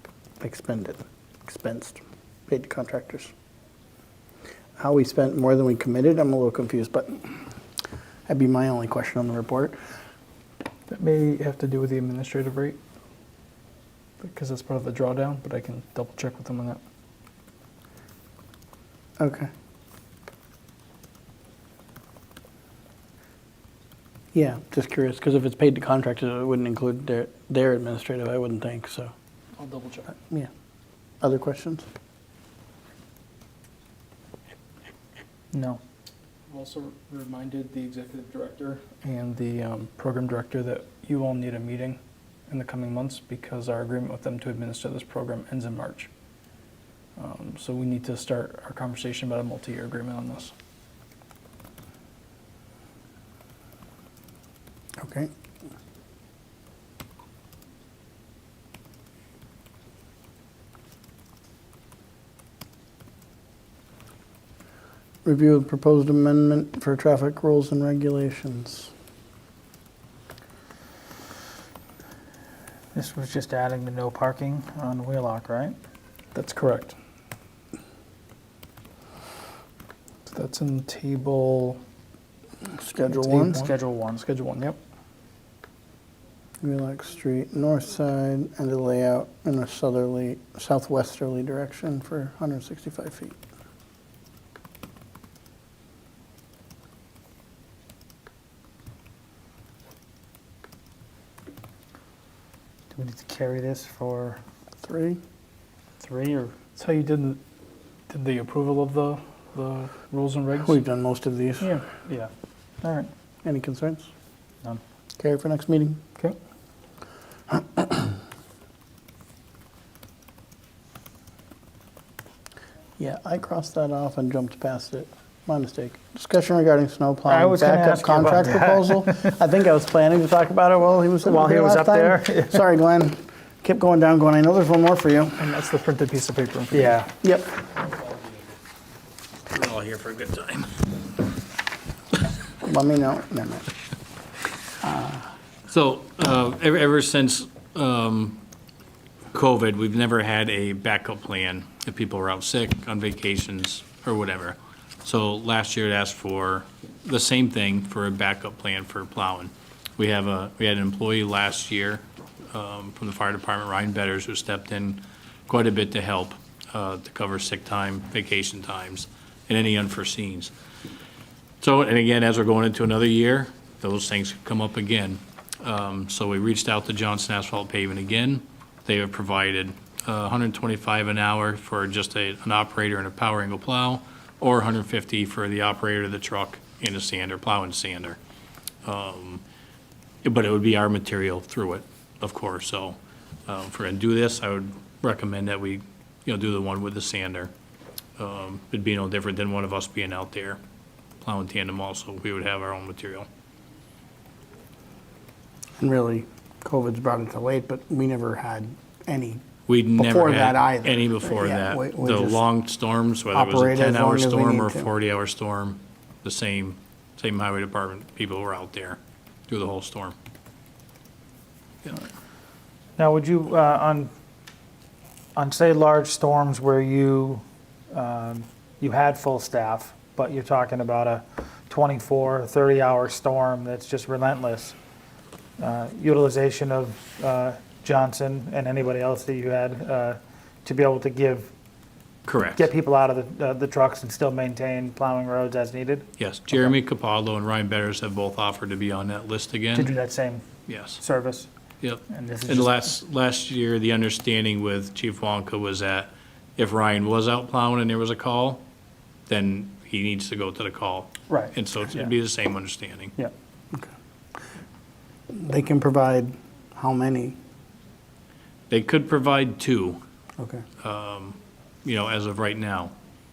expended, expensed, paid to contractors. How we spent more than we committed, I'm a little confused, but that'd be my only question on the report. That may have to do with the administrative rate, because that's part of the drawdown, but I can double check with them on that. Okay. Yeah, just curious, because if it's paid to contractors, it wouldn't include their, their administrative, I wouldn't think, so, I'll double check. yeah. Other questions? No. I'm also reminded the executive director and the um, program director that you all need a meeting in the coming months because our agreement with them to administer this program ends in March. Um, So we need to start our conversation about a multi-year agreement on this. Okay. Review of proposed amendment for traffic rules and regulations. This was just adding the no parking on Wheelock, right? That's correct. So that's in table, Schedule It's one, One. Schedule one. schedule one, yep. Relax Street, north side, and a layout in a southerly, southwesterly direction for 165 feet. Do we need to carry this for Three? three or? That's how you did, the- did the approval of the, the rules and regs? We've done most of these. Yeah, yeah. All right. Any concerns? None. Carry for next meeting? Okay. Yeah, I crossed that off and jumped past it. My mistake. Discussion regarding snow I plowing was gonna backup ask you about contract that. proposal. I think I was planning to talk about it while he was While up he there was last up time. there? Sorry, Glenn. Kept going down, going, I know there's one more for you. And that's the printed piece of paper. Yeah. Yep. We're all here for a good time. Let me know. Never mind. So, uh, ever, ever since um, COVID, we've never had a backup plan if people were out sick, on vacations, or whatever. So last year it asked for the same thing for a backup plan for plowing. We have a, we had an employee last year um, from the fire department, Ryan Betters, who stepped in quite a bit to help uh, to cover sick time, vacation times, and any unforeseens. So, and again, as we're going into another year, those things could come up again. Um, So we reached out to Johnson Asphalt Paving again. They have provided uh, 125 an hour for just a, an operator and a power angle plow, or 150 for the operator, the truck, and a sander, plow and sander. Um, But it would be our material through it, of course, so uh, if we're going to do this, I would recommend that we, you know, do the one with the sander. Um, It'd be no different than one of us being out there plowing tandem also, we would have our own material. And really, COVID's brought it to late, but we never had any We'd never Before that had either. any before Yeah, that. we- we The just long storms, whether it was a operate as long ten-hour as we storm need or a to. forty-hour storm, the same, same highway department people were out there through the whole storm. Now, would you, uh, on, on say large storms where you, um, you had full staff, but you're talking about a 24, 30-hour storm that's just relentless, uh, utilization of uh, Johnson and anybody else that you had uh, to be able to give, Correct. get people out of the, uh, the trucks and still maintain plowing roads as needed? Yes, Jeremy Capaldo and Ryan Betters have both offered to be on that list To do again. that same Yes, service? yep. And this is And just- last, last year, the understanding with Chief Wonka was that if Ryan was out plowing and there was a call, then he needs to go to the call. Right. And so it'd be the same understanding. Yeah. They can provide how many? They could provide two, Okay. Uh, you know, as of right now.